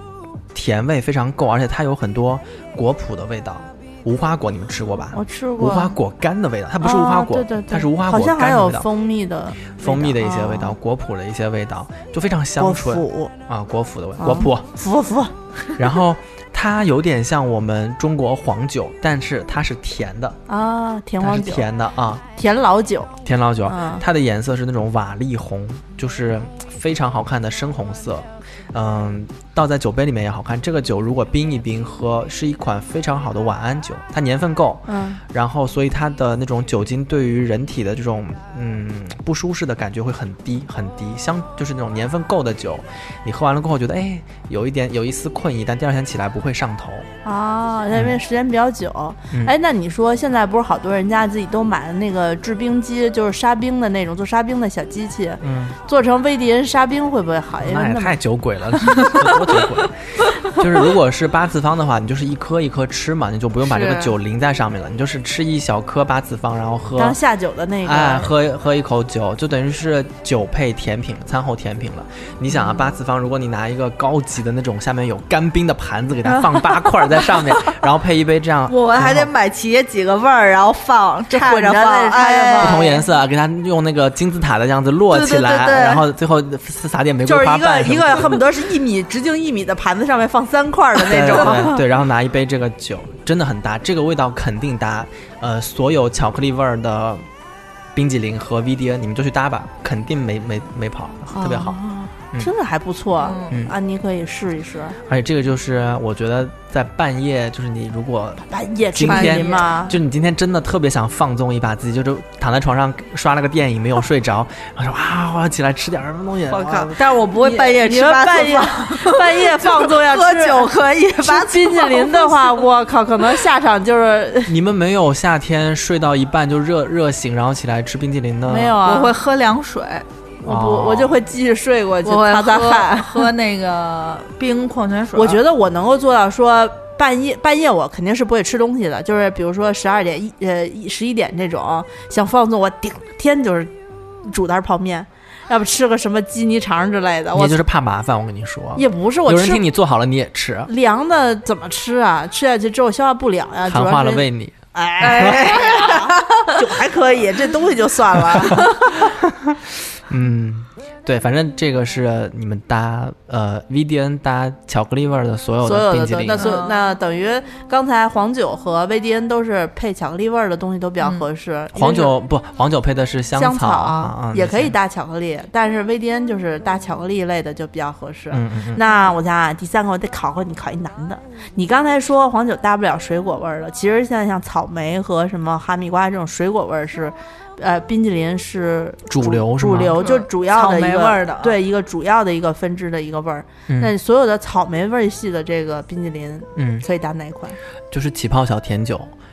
甜味非常够，而且它有很多果脯的味道，无花果你们吃过吧？我吃无过，花果干的味道，它不是无花果，啊对对对它是无花好果像还干的有味道，蜂蜜的蜂蜜的一些味道，哦果脯的一些味道，就非常香果醇脯，啊，果脯的味，哦果脯。服服，然后它有点像我们中国黄酒，但是它是甜的，啊，甜它黄是酒、甜的啊，甜老酒，甜老酒。嗯，它的颜色是那种瓦砾红，就是非常好看的深红色，嗯，倒在酒杯里面也好看。这个酒如果冰一冰喝，是一款非常好的晚安酒，它年份够，嗯，然后所以它的那种酒精对于人体的这种嗯不舒适的感觉会很低很低，相就是那种年份够的酒，你喝完了过后觉得哎有一点有一丝困意，但第二天起来不会上头。啊，因为时间比较久。嗯哎，那你说现在不是好多人家自己都买了那个制冰机，就是沙冰的那种做沙冰的小机器，嗯，做成威迪恩沙冰会不会好？因那为也哎那么太酒鬼了， 多酒鬼！就是如果是八次方的话，你就是一颗一颗吃嘛，你就不用把这个是酒淋在上面了，你就是吃一小颗八次方，然后喝，当下酒的那个，哎，喝喝一口酒，就等于是酒配甜品，餐后甜品了。你想啊，八次方，如果你拿一个高级的那种下面有干冰的盘子，给它放八块儿在上 面，然后配一杯这样，嗯嗯我们还得然后买齐几个味儿，然后放这插混着放，的插着哎放不同颜色啊，给它用那个金字塔的样子摞起来，对对对对然后最后撒点玫就瑰是花一个瓣什么一的个恨不得是一米直径一米的盘子，上面放三块儿的那对种。对对，然后拿一杯这个酒，真的很搭，这个味道肯定搭。呃，所有巧克力味儿的冰激凌和 VDN，你们就去搭吧，肯定没没没跑， 特哦别好。啊嗯听着还不错。嗯嗯啊，你可以试一试，而且这个就是我觉得在半夜，就是你如果半夜吃今冰天淇淋吗？就你今天真的特别想放纵一把自己，就是躺在床上刷了个电影没有睡着，然后说啊，我要起来吃点什么东西。我靠哇！但是我不会半夜你吃们八半次夜饭，半夜放纵要 喝吃酒可以，吃八次冰淇淋的 话，我靠，可能下场就是你们没有夏天睡到一半就热热醒，然后起来吃冰激凌的？没有，啊。我会喝凉水，我不，我就会继续睡过去，我会擦擦 喝汗。 喝那个冰矿泉水。我觉得我能够做到说半夜半夜我肯定是不会吃东西的，就是比如说十二点一呃十一点这种想放纵，我顶天就是煮袋泡面，要不吃个什么鸡泥肠之类的。你我就是怕麻烦，我跟你说。也不是我有人吃啊替你做好了，你也吃，凉的怎么吃啊？吃下去之后消化不了呀、主谈话要了是喂你。哎， 酒还可以，这东西就算了。嗯，对，反正这个是你们搭呃 VDN 搭巧克力味儿的所有所有哦冰啊的激都凌那，所有嗯那等于刚才黄酒和威迪恩都是配巧克力味儿的东西都比较嗯合适，因为黄是酒不黄酒配的是香香啊，啊也可以。那些搭巧克力，但是威迪恩就是搭巧克力类的就比较合适。嗯嗯嗯，那我想啊，第三个我得考考你，考一男的。你刚才说黄酒搭不了水果味儿的，其实现在像草莓和什么哈密瓜这种水果味儿是，呃，冰淇淋是主流是吗主流就主要的一个嗯草莓味儿的啊对一个主要的一个分支的一个味儿。嗯那所有的草莓味儿系的这个冰淇淋嗯，可以搭哪一款？就是起泡小甜酒，